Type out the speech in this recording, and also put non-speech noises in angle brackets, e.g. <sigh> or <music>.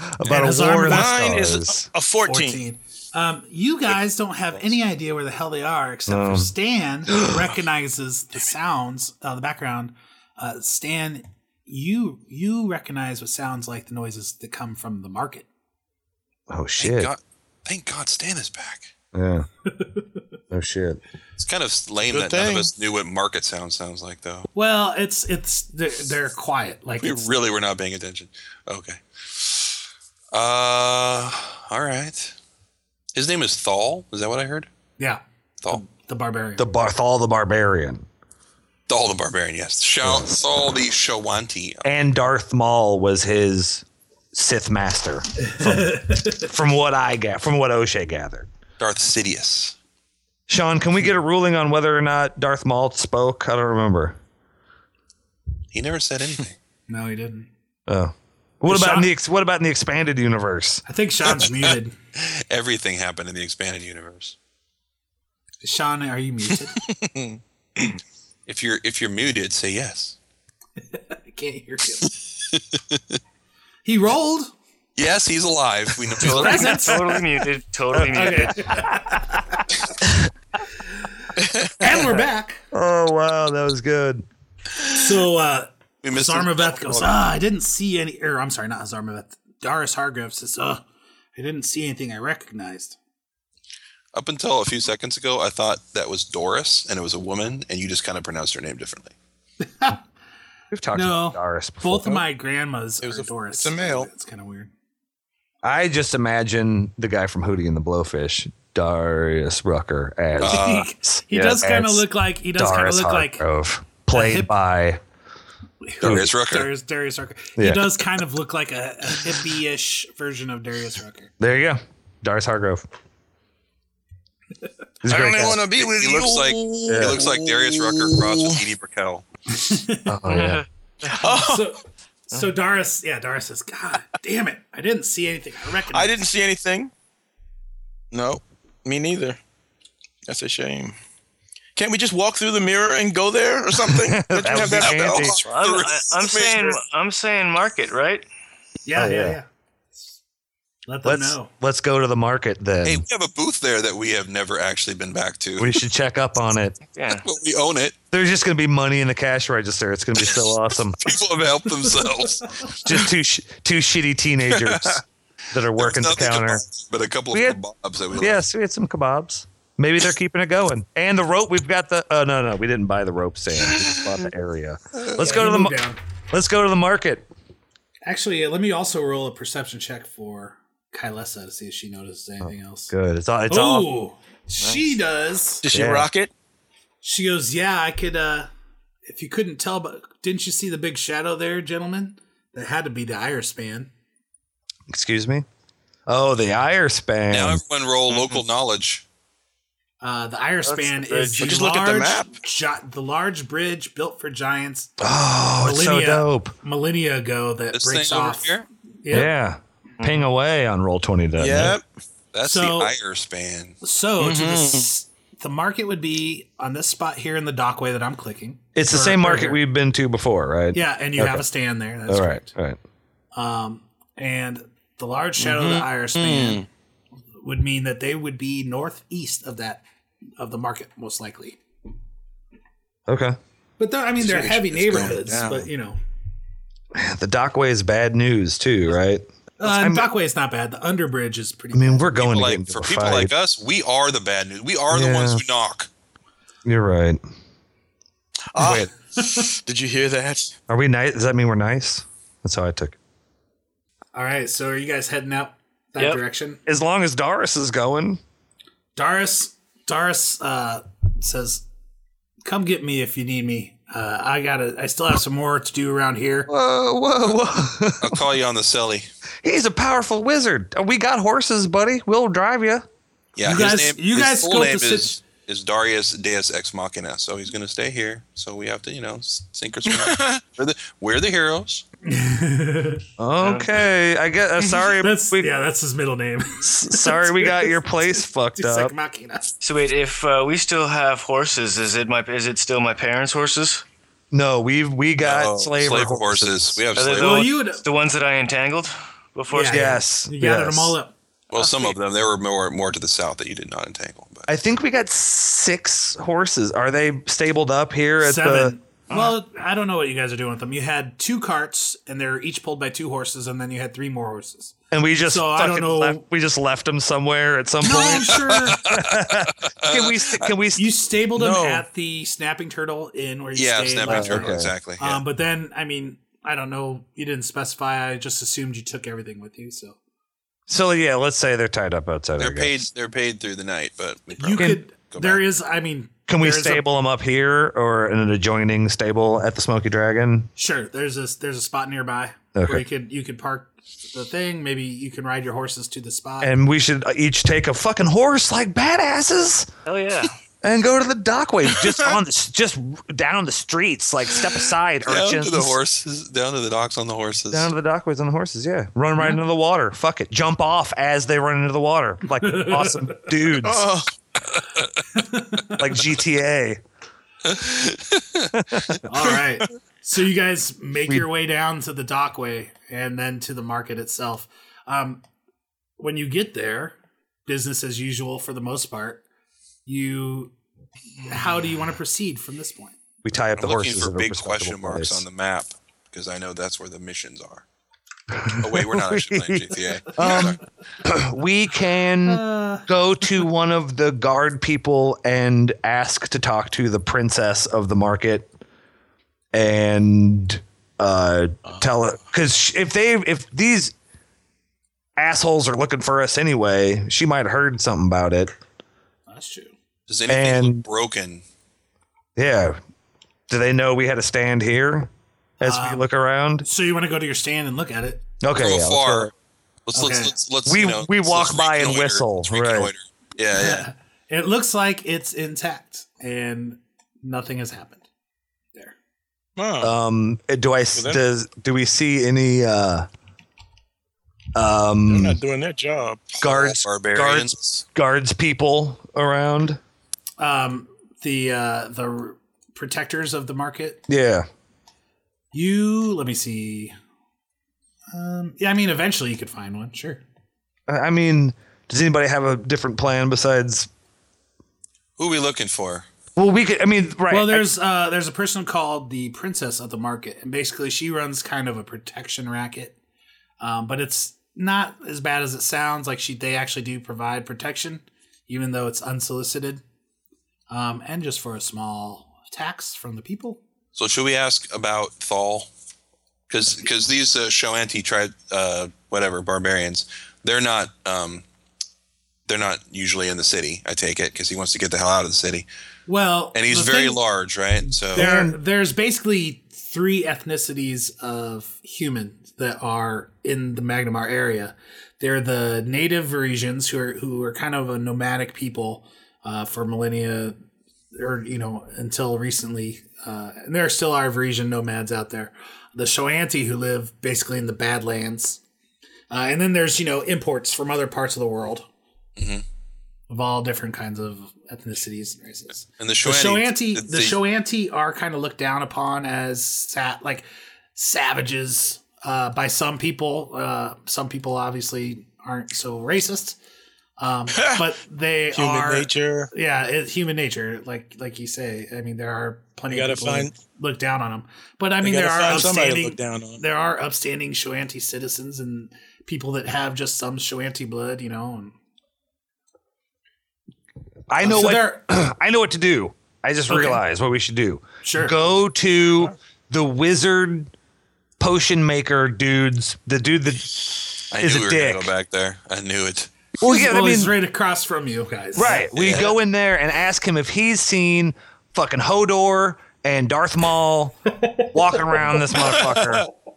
about his a war arm in the the back. mine stars. is a, a 14. <laughs> 14. Um, you guys don't have any idea where the hell they are, except for Stan who recognizes the sounds of the background. Uh, Stan, you you recognize what sounds like the noises that come from the market. oh shit! God, thank God Stan is <laughs> back. Yeah. oh shit! It's kind of lame that Good none thing. of us knew what market sound sounds <laughs> like, though. Well, it's it's they're, they're quiet, like We it's, really were not paying attention. Okay. Uh, all right. His name is Thal. Is that what I heard? yeah, Thal. the barbarian. The Barthol the Barbarian Thal the Barbarian, yes. Shal- Thal the Shawanti. and Darth Maul was his Sith master, <laughs> from, from what I got, from what O'Shea gathered. Darth Sidious. Sean, can we get a ruling on whether or not Darth Maul spoke? I don't remember. He never said <laughs> anything. no, he didn't. Oh. What Sean- about in the ex- what about in the expanded universe? I think Sean's muted. Everything happened in the expanded universe. Sean, are you muted? If you're if you're muted, say yes. I can't hear you. he rolled. Yes, he's alive. We know he's alive. Totally, <laughs> totally muted. <laughs> Totally muted. and we're back. Oh wow, that was good. So uh, We missed his- Zarmaveth goes, ah, I didn't see any. Or I'm sorry, not Zarmaveth. Doris Hargrove says, oh, I didn't see anything I recognized. Up until a few seconds ago, I thought that was Doris and it was a woman, and you just kind of pronounced her name differently. We've talked No. about Doris before. Both of my grandmas are Doris. it's a male. It's kind of weird. I just imagine the guy from Hootie and the Blowfish, Darius Rucker, as <laughs> he he yeah, does kind of that's look like he does kind of Doris look like <laughs> Hargrove, played hip- by Darius Rucker. Darius, Darius Rucker. He Yeah. does kind of look like a, a hippie-ish version of Darius Rucker. there you go, Doris Hargrove. He's a I great don't guy. want to be with He you. looks like he looks like Darius Rucker crossed with Edie Brickell. Oh, <laughs> <laughs> yeah. Oh, So, so Doris, yeah, Doris says, God damn it, I didn't see anything I recognized. I didn't see anything. No, me neither. That's a shame. Can't we just walk through the mirror and go there <laughs> or something? Don't you That have would be that- handy. I'm, I- I'm saying I'm saying market, right? Yeah, Oh, yeah, yeah. yeah. Let them Let's know. let's go to the market then. Hey, we have a booth there that we have never actually been back to. We should check up on it. Yeah. <laughs> but we own it. There's just gonna be money in the cash register. It's gonna be <laughs> so awesome. People have helped themselves. just two sh- two shitty <laughs> teenagers that are working the Nothing counter. about- but a couple of We had- kebabs that we left. Yes, we had some kebabs. Maybe they're keeping it going. And the rope, we've got the. Oh no, no, we didn't buy the rope stand. We just bought the area. Let's go to the. Move mar- down. Let's go to the market. Actually, uh, let me also roll a perception check for Kylesa to see if she notices anything else. Good. It's all. It's all. Oh, she does. Does she Yeah. rock it? She goes, "Yeah, I could." uh If you couldn't tell, but didn't you see the big shadow there, gentlemen? That had to be the Iris span. Excuse me. Oh, the ire span. Now everyone Mhm. roll local knowledge. Uh, the Iris span the bridge. is But the just look at the large, map. gi- the large bridge built for giants oh, it's so millennia. dope. millennia ago that This breaks thing over off. here. Yep. Yeah. Ping away on roll twenty. Doesn't It? Yep. That's So- the ire span. So to Mm-hmm. this, the market would be on this spot here in the dockway that I'm clicking. It's the Or- same or market here. we've been to before, right? Yeah, and you have a stand there. That's All right. right. All right. Um, and the large shadow Mm-hmm. of the Irish man would mean that they would be northeast of that of the market most likely. Okay. But they're, I mean, they're heavy it's going neighborhoods. down. But you know, The dockway is bad news too, right? uh, Dockway is not bad. The underbridge is pretty. I mean, we're going to get Like into for a people fight. like us, we are the bad news. We are the Yeah. ones who knock. You're right. Ah, Did you hear that? Are we nice? Does that mean we're nice? That's how I took. it. All right, so are you guys heading out that Yep. direction? As long as Doris is going, Doris, Doris uh, says, "Come get me if you need me. Uh, I gotta. I still have some more to do around here. Whoa, whoa, whoa. <laughs> I'll call you on the celly. He's a powerful wizard. Uh, We got horses, buddy. We'll drive you. Yeah, You his guys- name, you his guys full scoped name the is, is Darius Deus Ex Machina, so he's going to stay here. So we have to, you know, s- <laughs> sink or swim. we're, the, we're the heroes. Okay, I get. Uh, sorry, <laughs> That's we, yeah. That's his middle name. <laughs> sorry, we got your place fucked Deus Ex up. Machina. So wait, if uh, we still have horses, is it my is it still my parents' horses? No, we we got Oh, slave, horses. We have Are they slave. the, Well, ones- you would- the ones that I entangled before? Yeah. Yes, You gathered yes. them all up. Well, some of them. There were more more to the south that you did not entangle. But I think we got six horses. Are they stabled up here at Seven. well, I don't know what you guys are doing with them. You had two carts, and they're each pulled by two horses, and then you had three more horses. the? And we just So, I don't fucking know. Left, we just left them somewhere at some No, point. I'm sure <laughs> Can we? st- Can we? <laughs> st- you stabled them No. at the Snapping Turtle Inn where you yeah, stayed snapping last turtle. night. Exactly. Um, Yeah. But then, I mean, I don't know. You didn't specify. I just assumed you took everything with you. So so yeah, let's say they're tied up outside. they're I guess. paid. They're paid through the night, but we you probably could. go There back. is. I mean, Can we there is a- stable them up here or in an adjoining stable at the Smoky Dragon? Sure, there's a there's a spot nearby Okay. where you could you could park the thing. Maybe you can ride your horses to the spot. And we should uh, each take a fucking horse like badasses. Hell Oh, yeah! and go to the dockway <laughs> just on the just down the streets like step aside down urchins to the horses, down to the docks on the horses. down to the dockways on the horses yeah run right into the water fuck it jump off as they run into the water <laughs> like awesome dudes Oh, like gta <laughs> All right. So you guys make your way down to the dockway and then to the market itself. Um, when you get there, business as usual for the most part. You, how do you want to proceed from this point? we tie up I'm the looking horses for at a big respectable question marks place. on the map because I know that's where the <laughs> missions are. Oh wait, we're not actually playing GTA. Um, we can go to one of the guard people and ask to talk to the princess of the market and uh, tell her because if they if these assholes are looking for us anyway, she might have heard something about it. That's true. Does anything look And- broken? Yeah, do they know we had a stand here as we look around? So you want to go to your stand and look at it. Okay, Go yeah, let's go. far. Let's let's Okay. let's, let's We- you know, we let's- walk let's by and reconnoiter. whistle, Let's right. reconnoiter. Yeah, yeah. It looks like it's intact and nothing has happened. There. Wow. Um, do I s Well, then- does do we see any uh um They're not doing their job. <laughs> guards barbarians. guards people around? Um, the uh, the protectors of the market Yeah. You let me see. Um, yeah, I mean, eventually you could find one, sure. I I mean, does anybody have a different plan besides Who we looking for? Well, we could I mean, right. Well, there's uh, there's a person called the Princess of the Market, and basically she runs kind of a protection racket, um, but it's not as bad as it sounds. Like she, they actually do provide protection, even though it's unsolicited, um, and just for a small tax from the people. So should we ask about Thal? Because these uh, Shoanti tried uh, whatever barbarians, they're not um, they're not usually in the city. I take it because he wants to get the hell out of the city, Well, and he's the very thing- large, right? So There, there's basically three ethnicities of humans that are in the Magnemar area. They're the native Varisians who are who are kind of a nomadic people uh, for millennia, or you know, until recently. Uh, and there still are Varisian nomads out there. The Shoanti who live basically in the Badlands, uh, and then there's you know imports from other parts of the world. Of all different kinds of ethnicities and races and the the Shoanti, Shoanti the Shoanti are kind of looked down upon as sat like savages uh, by some people. Uh, some people obviously aren't so racist, <laughs> um, but they Human are. nature. Yeah, it, human nature, like like you say. I mean, there are plenty You of gotta people find- who look down on them, but I mean, gotta there are find somebody to upstanding. look down on. There are upstanding Shoanti citizens and people that have just some Shoanti blood, you know. And I know so what there- I know what to do. I just realized what we should do. sure, Go to the wizard potion maker dudes, the dude that I is a knew we were gonna dick. go back there. I knew it. Well, yeah, I Well, he's mean, right across from you guys, Right. We go in there and ask him if he's seen fucking Hodor and Darth Maul walking around this motherfucker.